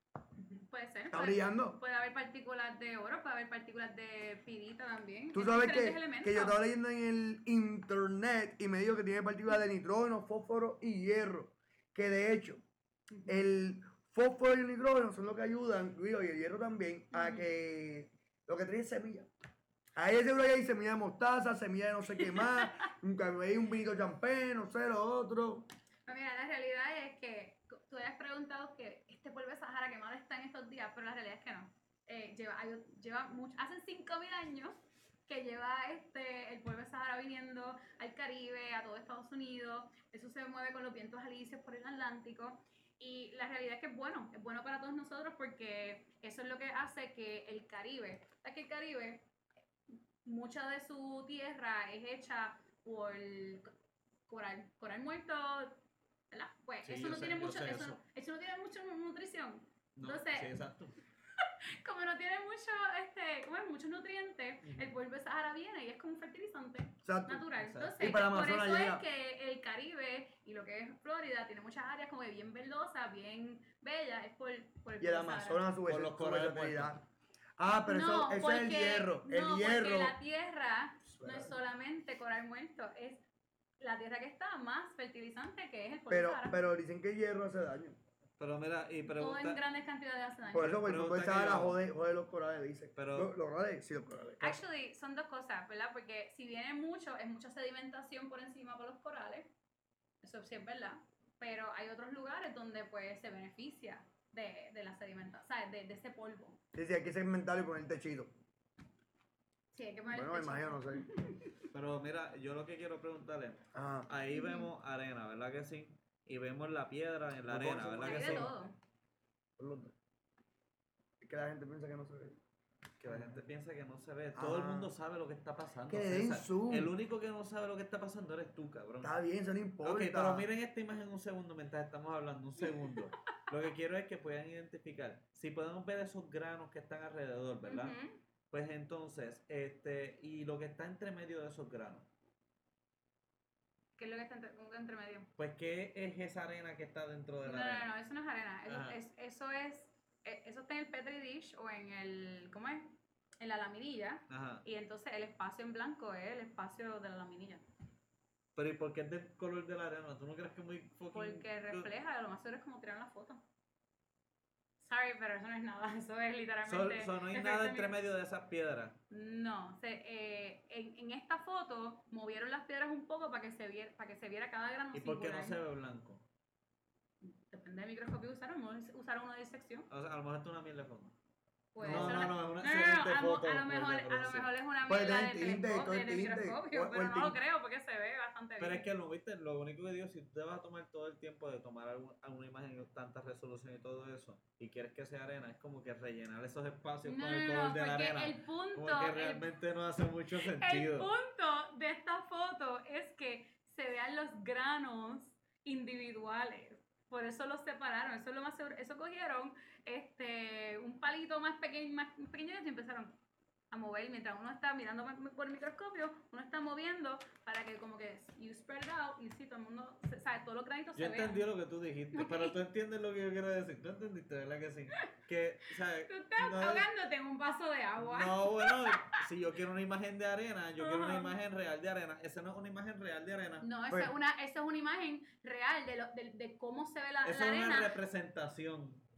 Puede ser. Está puede- brillando. Puede haber partículas de oro, puede haber partículas de pirita también. Tú Hay sabes diferentes que, elementos. que yo estaba leyendo en el internet y me dijo que tiene partículas de nitrógeno, fósforo y hierro. Que de hecho, el fósforo y el nitrógeno son los que ayudan, digo, y el hierro también, a Ujú. que lo que trae es semilla. Ahí seguro que hay semilla de mostaza, semilla de no sé qué más, un café, un vinito champé, no sé, lo otro. Pues mira, la realidad es que co- tú habías preguntado que este polvo de Sahara quemado está en estos días, pero la realidad es que no. Eh, lleva, hay- lleva mucho, hace 5.000 años que lleva este, el polvo de Sahara viniendo al Caribe, a todo Estados Unidos. Eso se mueve con los vientos alisios por el Atlántico. Y la realidad es que es bueno, es bueno para todos nosotros porque eso es lo que hace que el Caribe, o sea, que el Caribe, mucha de su tierra es hecha por coral, coral muerto, ¿verdad? Pues Sí, eso, yo no sé, tiene yo mucho, sé eso, eso. eso no tiene mucha nutrición. No, Entonces- sí, exacto. Como no tiene mucho, este, bueno, muchos nutrientes, Ujú. el polvo de Sahara viene y es como un fertilizante Exacto. natural. Exacto. Entonces, Y para por Amazonas eso llega. es que el Caribe y lo que es Florida tiene muchas áreas como que bien verdosas, bien bellas, es por, por el Y el polvo de Sahara. Amazonas a su vez. Por los corales muertos. Ah, pero No, eso, eso es el porque- hierro. no, el hierro. Porque la tierra no es solamente coral muerto, es la tierra que está más fertilizante que es el polvo de Pero, Sahara. pero dicen que el hierro hace daño. Pero mira, y Todo en pregunta. grandes cantidades hace daño. Por eso, pues, Pero tú puedes está saber a que yo- joder, joder los corales, dice. Pero- ¿Los, los corales? Sí, los corales. Actually, son dos cosas, ¿verdad? Porque si viene mucho, es mucha sedimentación por encima por los corales, eso sí es verdad, pero hay otros lugares donde pues se beneficia de, de la sedimentación, ¿sabes? De, de ese polvo. Sí, sí, hay que segmentarlo y ponerte chido. Sí, hay que poner el Bueno, me techo. imagino, no sé. Pero mira, yo lo que quiero preguntarle. Ajá. Ahí Ujú. vemos arena, ¿verdad que sí? Y vemos la piedra en Los la arena, boxes. ¿verdad Hay que de sí? todo. por los dos. Es que la gente piensa que no se ve. Que la gente piensa que no se ve. Todo el Ah. mundo sabe lo que está pasando. Que le den César. zoom. El único que no sabe lo que está pasando eres tú, cabrón. Está bien, eso no importa. Ok, pero miren esta imagen un segundo mientras estamos hablando, un segundo. Lo que quiero es que puedan identificar. Si podemos ver esos granos que están alrededor, ¿verdad? Ujú. Pues entonces, este, y lo que está entre medio de esos granos. ¿Qué es lo que está entre, como que entre medio? Pues, ¿qué es esa arena que está dentro de No, la no, arena? no, no, eso no es arena. Eso Ajá. es, eso es, eh, eso está en el Petri dish o en el, ¿cómo es? En la laminilla. Ajá. Y entonces el espacio en blanco es el espacio de la laminilla. Pero ¿y por qué es del color de la arena? ¿Tú no crees que es muy fucking- Porque refleja, lo más seguro es como tirar la foto. Sorry, pero eso no es nada, eso es So, literalmente... so no hay efecto nada mi- entre medio de esas piedras. No, se, eh, en, en esta foto movieron las piedras un poco para que se viera, para que se viera cada grano ¿Y por qué no singular. se ve blanco? Depende del microscopio que usaron, a lo mejor usaron uno de disección. O sea, a lo mejor es una mierda de fondo. Puede no, ser no, una- no, es una Pues No, no, no, excelente a, mo- foto. pues, a lo de mejor, a lo reproducción. mejor es una Pues Puede mierda tener de tinte, telescopio, todo el de tinte, o- microscopio, o pero el no lo tinte. creo porque se ve bastante bien. Pero es que lo viste, lo único que digo, si tú te vas a tomar todo el tiempo de tomar algún- alguna imagen con tanta resolución y todo eso, y quieres que sea arena, es como que rellenar esos espacios no, con el no, color no, de la porque arena. el Como punto, que el realmente no hace mucho El sentido. punto de esta foto es que se vean los granos individuales. Por eso los separaron, eso es lo más seguro. Eso cogieron este, un palito más pequeño, más pequeño y empezaron a mover. Mientras uno está mirando por- por el microscopio, uno está moviendo para que como que you spread out y si todo el mundo, se- o sea, todos los granitos Yo se vean. entendí lo que tú dijiste, pero tú entiendes lo que yo quiero decir. Tú entendiste, ¿verdad que sí? Que, o sea, Tú estás No. ahogándote en un vaso de agua. Ah. no, bueno, si yo quiero una imagen de arena, yo quiero una imagen real de arena. Esa no es una imagen real de arena. No, esa, Pues- es, una, esa es una imagen real de, lo- de, de cómo se ve la, Esa la es una arena. representación.